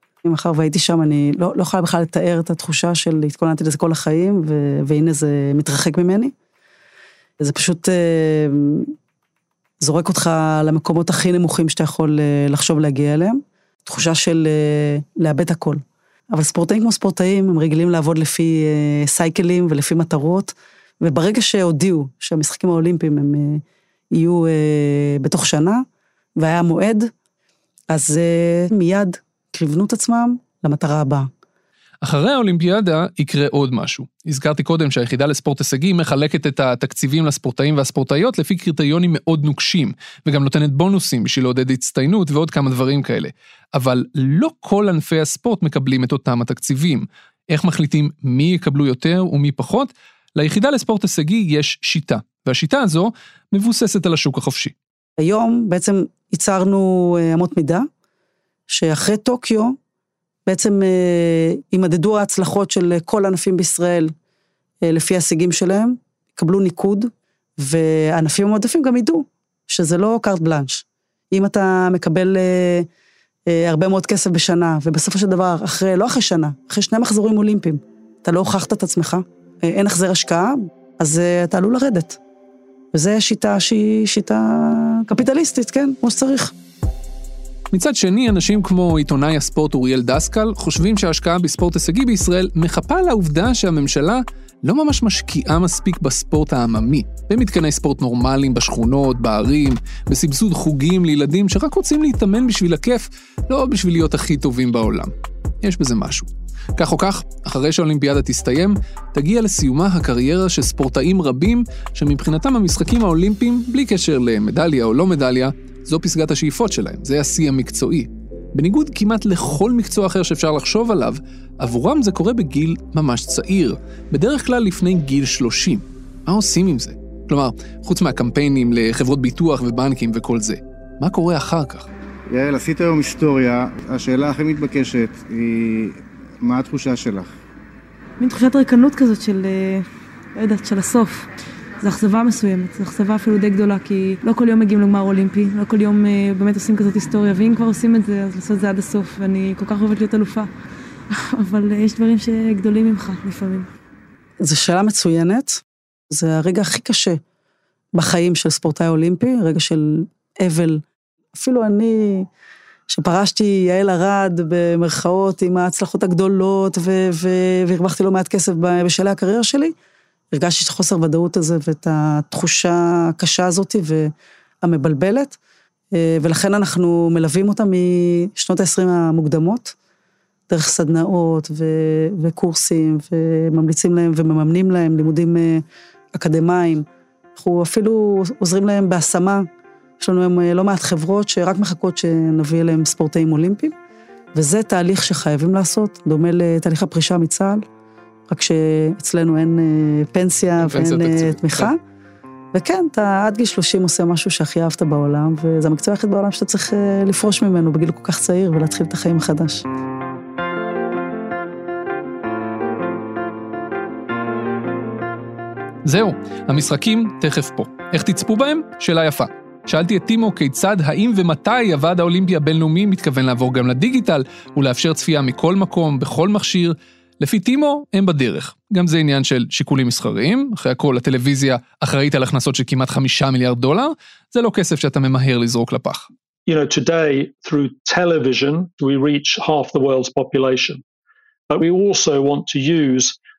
מאחר והייתי שם, אני לא, לא יכולה בכלל לתאר את התחושה של התכוננתי לזה כל החיים, ו, והנה זה מתרחק ממני. זה פשוט אה, זורק אותך למקומות הכי נמוכים שאתה יכול אה, לחשוב להגיע אליהם. תחושה של אה, לאבד הכל. אבל ספורטאים כמו ספורטאים, הם רגילים לעבוד לפי אה, סייקלים ולפי מטרות, וברגע שהודיעו שהמשחקים האולימפיים הם אה, יהיו אה, בתוך שנה, והיה מועד, אז uh, מיד כיוונו את עצמם למטרה הבאה. אחרי האולימפיאדה יקרה עוד משהו. הזכרתי קודם שהיחידה לספורט הישגי מחלקת את התקציבים לספורטאים והספורטאיות לפי קריטריונים מאוד נוקשים, וגם נותנת בונוסים בשביל לעודד הצטיינות ועוד כמה דברים כאלה. אבל לא כל ענפי הספורט מקבלים את אותם התקציבים. איך מחליטים מי יקבלו יותר ומי פחות? ליחידה לספורט הישגי יש שיטה, והשיטה הזו מבוססת על השוק החופשי. היום בעצם ייצרנו אה, אמות מידה, שאחרי טוקיו, בעצם אה, יימדדו ההצלחות של כל הענפים בישראל אה, לפי ההישגים שלהם, יקבלו ניקוד, והענפים המועדפים גם ידעו שזה לא קארט בלאנש. אם אתה מקבל אה, אה, הרבה מאוד כסף בשנה, ובסופו של דבר, אחרי, לא אחרי שנה, אחרי שני מחזורים אולימפיים, אתה לא הוכחת את עצמך, אה, אין החזר השקעה, אז אה, אתה עלול לרדת. וזו שיטה שהיא שיטה קפיטליסטית, כן, כמו שצריך. מצד שני, אנשים כמו עיתונאי הספורט אוריאל דסקל חושבים שההשקעה בספורט הישגי בישראל מחפה לעובדה שהממשלה לא ממש משקיעה מספיק בספורט העממי, במתקני ספורט נורמליים בשכונות, בערים, בסבסוד חוגים לילדים שרק רוצים להתאמן בשביל הכיף, לא בשביל להיות הכי טובים בעולם. יש בזה משהו. כך או כך, אחרי שהאולימפיאדה תסתיים, תגיע לסיומה הקריירה של ספורטאים רבים, שמבחינתם המשחקים האולימפיים, בלי קשר למדליה או לא מדליה, זו פסגת השאיפות שלהם, זה השיא המקצועי. בניגוד כמעט לכל מקצוע אחר שאפשר לחשוב עליו, עבורם זה קורה בגיל ממש צעיר, בדרך כלל לפני גיל 30. מה עושים עם זה? כלומר, חוץ מהקמפיינים לחברות ביטוח ובנקים וכל זה, מה קורה אחר כך? יעל, עשית היום היסטוריה, השאלה הכי מתבקשת היא, מה התחושה שלך? מין תחושת ריקנות כזאת של, אה, לא יודעת, של הסוף. זו אכזבה מסוימת, זו אכזבה אפילו די גדולה, כי לא כל יום מגיעים לגמר אולימפי, לא כל יום אה, באמת עושים כזאת היסטוריה, ואם כבר עושים את זה, אז לעשות את זה עד הסוף, ואני כל כך אוהבת להיות אלופה. אבל אה, יש דברים שגדולים ממך לפעמים. זו שאלה מצוינת, זה הרגע הכי קשה בחיים של ספורטאי אולימפי, רגע של אבל. אפילו אני, שפרשתי יעל ארד במרכאות עם ההצלחות הגדולות, והרווחתי לא מעט כסף בשלהי הקריירה שלי, הרגשתי את החוסר ודאות הזה ואת התחושה הקשה הזאת והמבלבלת, אה, ולכן אנחנו מלווים אותה משנות ה-20 המוקדמות, דרך סדנאות ו- וקורסים, וממליצים להם ומממנים להם לימודים אה, אקדמיים. אנחנו אפילו עוזרים להם בהשמה. יש לנו היום אה, לא מעט חברות שרק מחכות שנביא אליהם ספורטאים אולימפיים, וזה תהליך שחייבים לעשות, דומה לתהליך הפרישה מצה"ל. רק שאצלנו אין אה, פנסיה ואין אה, תמיכה. כן. וכן, אתה עד גיל 30 עושה משהו שהכי אהבת בעולם, וזה המקצוע היחיד בעולם שאתה צריך אה, לפרוש ממנו בגיל כל כך צעיר ולהתחיל את החיים מחדש. זהו, המשחקים תכף פה. איך תצפו בהם? שאלה יפה. שאלתי את טימו כיצד, האם ומתי הוועד האולימפי הבינלאומי מתכוון לעבור גם לדיגיטל ולאפשר צפייה מכל מקום, בכל מכשיר, לפי טימו, הם בדרך. גם זה עניין של שיקולים מסחריים, אחרי הכל הטלוויזיה אחראית על הכנסות של כמעט חמישה מיליארד דולר, זה לא כסף שאתה ממהר לזרוק לפח. You know, today, through television, we reach half the world's population. But we also want to use